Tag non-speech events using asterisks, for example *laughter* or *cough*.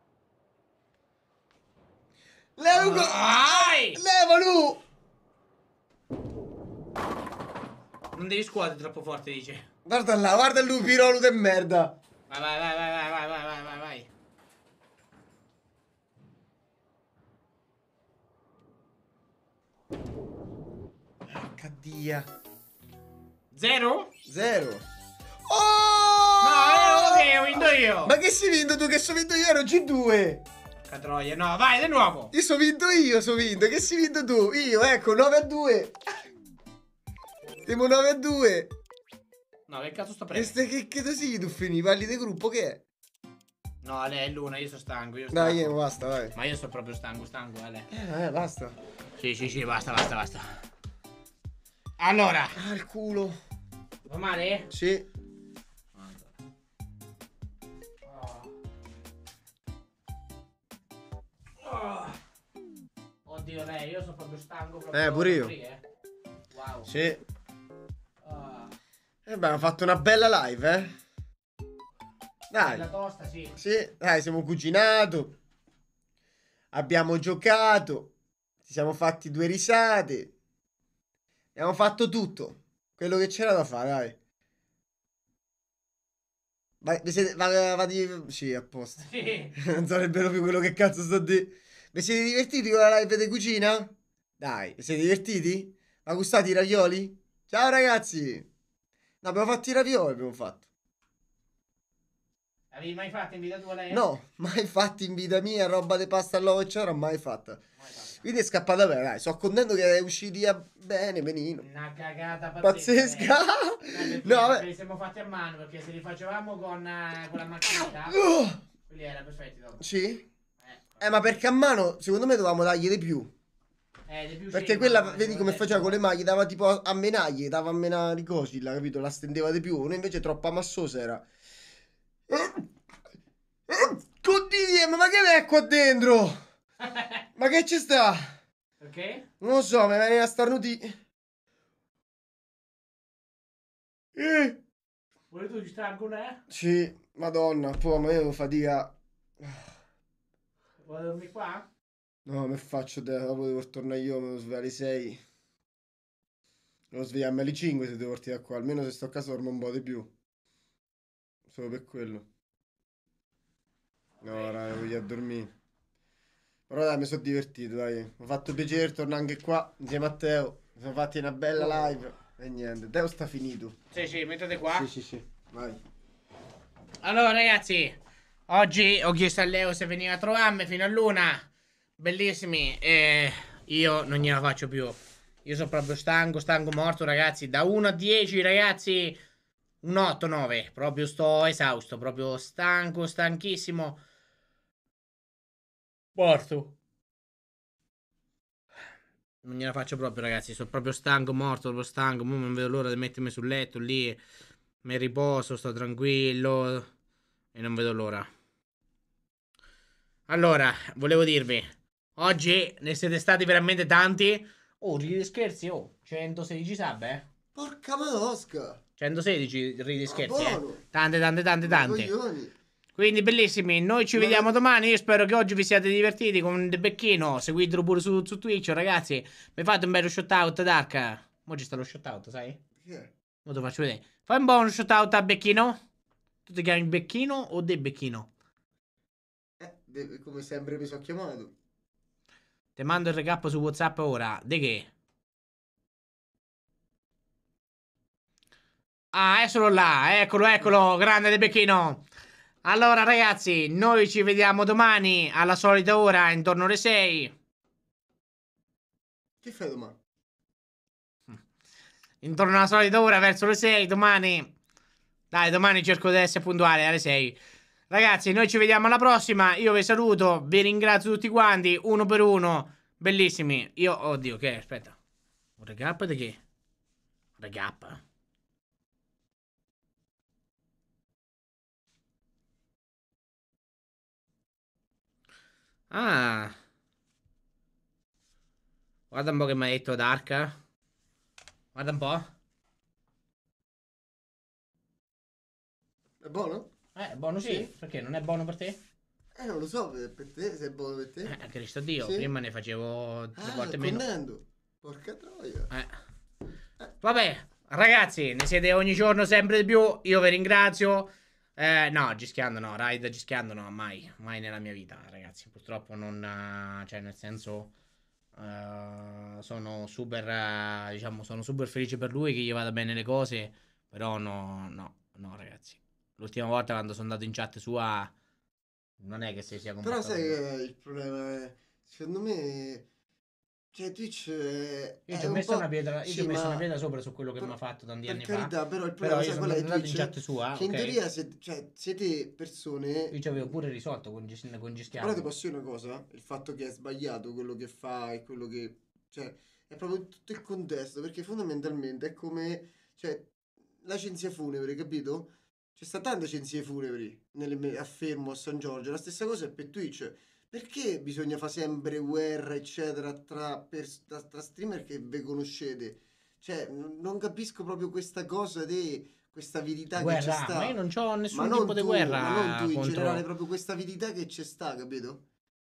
Leva, Vai! Levalo! Non devi scuotere troppo forte, dice. Guarda là, guarda il lupirolo de merda. Vai, vai, vai, vai, vai, vai, vai, vai, vai, vai. Caddia. Zero? Zero. No, Oh! eh, ok, ho vinto io. Ma che si vinto tu? Che so vinto io? Ero G2. Porca troia, no, vai, di nuovo. Io so vinto io, so vinto. Che si vinto tu? Io, ecco, 9 a 2. Siamo 9 a 2. No, che cazzo sto prendendo? ste- che, che tu sei tu finì? Parli di gruppo che è? No, lei è l'una, io sono stanco, io sono stanco. Dai, eh, basta, dai. Ma io sto proprio stanco, stanco, Ale. Eh, eh, basta. Sì, sì, sì, basta, basta, basta. Allora, Ah, il culo. va male? Sì. Oh. Oddio, lei, io sono proprio stanco. Proprio Eh, pure io. così, eh. Wow. Sì. E beh, abbiamo fatto una bella live, eh. La Dai. tosta, sì. Sì, dai, siamo cucinato. Abbiamo giocato. Ci siamo fatti due risate. Abbiamo fatto tutto. Quello che c'era da fare, dai. Vai, vi siete, va, va di... Sì, a posto. Sì. *laughs* non sarebbero più quello che cazzo sto di... Vi siete divertiti con la live di cucina? Dai, vi siete divertiti? Ma gustati i ravioli? Ciao ragazzi! No, abbiamo fatto i ravioli, abbiamo fatto. Avevi mai fatto in vita tua lei? No, mai fatti in vita mia, roba di pasta all'uovo e ciora, mai fatta. Mai fatto. Quindi è scappata bene, dai, sono contento che è usciti a... bene, benino. Una cagata Pazzesca! pazzesca. eh. *laughs* Perché No, vabbè. li siamo fatti a mano perché se li facevamo con, eh, con la macchinetta, Oh, quelli erano perfetti dopo. sì? Eh, Eh, ma perché a mano, secondo me, dovevamo dargli di più. Eh, Perché quella, vedi come faceva con le maglie, dava tipo a, menaglie, dava a menare i cosi, là, capito? La stendeva di più. Uno invece troppo massosa era. Oddio, ma che è qua dentro? Ma che ci sta? Perché? Non lo so, mi viene a starnuti. Eh. Vuoi tu ci sta ancora? eh? Sì, madonna, poi ma io fatica. Vuoi dormire qua? No, mi faccio te, dopo devo tornare io, mi devo svegliare alle 6. Devo svegliarmi alle 5 se devo partire da qua, almeno se sto a casa dormo un po' di più. Solo per quello. No, raga, voglio a dormire. Però dai, mi sono divertito, dai. Mi ha fatto piacere tornare anche qua, insieme a Teo. Mi sono fatti una bella live. E niente, Teo sta finito. Sì, sì, mettete qua. Sì, sì, sì, vai. Allora, ragazzi, oggi ho chiesto a Leo se veniva a trovarmi fino a luna. Bellissimi. E io non gliela faccio più. Io sono proprio stanco, stanco morto, ragazzi. Da 1 a 10, ragazzi, un 8-9. Proprio sto esausto, proprio stanco, stanchissimo. Morto. Non gliela faccio proprio, ragazzi. Sono proprio stanco, morto, proprio stanco. Mo non vedo l'ora di mettermi sul letto lì. Mi riposo, sto tranquillo. E non vedo l'ora. Allora, volevo dirvi. Oggi ne siete stati veramente tanti. Oh, ridi scherzi, oh. 116 sub, eh. Porca madosca. 116 ridi scherzi, eh. Tante, tante, tante, tante. Coglioni. Quindi bellissimi, noi ci Ma- vediamo domani. Io spero che oggi vi siate divertiti con De Becchino. Seguitelo pure su, su Twitch, ragazzi. Mi fate un bello shoutout, Dark. Mo ci sta lo shoutout, sai? Che è? Mo te lo faccio vedere. Fai un buon shoutout a Becchino. Tu ti chiami Becchino o De Becchino? Eh, de- come sempre mi sono chiamato. Ti mando il recap su WhatsApp ora. De che? Ah, è solo là. Eccolo, eccolo. Grande De Becchino. Allora, ragazzi, noi ci vediamo domani alla solita ora, intorno alle 6. Che fai domani? *laughs* Intorno alla solita ora, verso le 6, domani. Dai, domani cerco di essere puntuale alle 6. Ragazzi, noi ci vediamo alla prossima. Io vi saluto, vi ringrazio tutti quanti, uno per uno. Bellissimi. Io, oddio, che, okay, aspetta. Un recap di che? Un recap. Ah. Guarda un po' che mi ha detto Dark. Guarda un po'. È buono? Eh, buono sì. Sì. Perché non è buono per te? Eh, non lo so, per te, se è buono per te. Eh, Cristo Dio. Sì. Prima ne facevo tre Ah, volte meno. contento. Porca troia. Eh. Vabbè, ragazzi, ne siete ogni giorno sempre di più. Io vi ringrazio. Eh, no, gischiando no, ride gischiando no, mai, mai nella mia vita, ragazzi. Purtroppo non, eh, cioè, nel senso, eh, sono super, eh, diciamo, sono super felice per lui che gli vada bene le cose. Però no, no, no, ragazzi. L'ultima volta quando sono andato in chat sua, non è che si sia Però comportato. sai che il problema è, secondo me, cioè Twitch è, Io ci ho un messo po'- una pietra, io sì, ho messo ma una pietra sopra su quello che mi ha fatto tanti Per anni fa. carità, però il Però problema io sai sono andato in Twitch? chat sua, Che in ok? teoria se- cioè, siete persone... Io ci avevo pure risolto con, con Gischiano. Però ti posso dire una cosa, il fatto che è sbagliato quello che fa e quello che... Cioè, è proprio tutto il contesto, perché fondamentalmente è come... Cioè, l'agenzia funebre, capito? C'è sta tante agenzie funebri nelle a Fermo, a San Giorgio, la stessa cosa è per Twitch. Perché bisogna fare sempre guerra, eccetera, tra, pers- tra, tra streamer che ve conoscete? Cioè, non capisco proprio questa cosa di questa avidità che guerra, c'è sta. ma io non ho nessun Ma non tipo di tu, guerra ma non tu in contro... generale, proprio questa avidità che c'è sta, capito?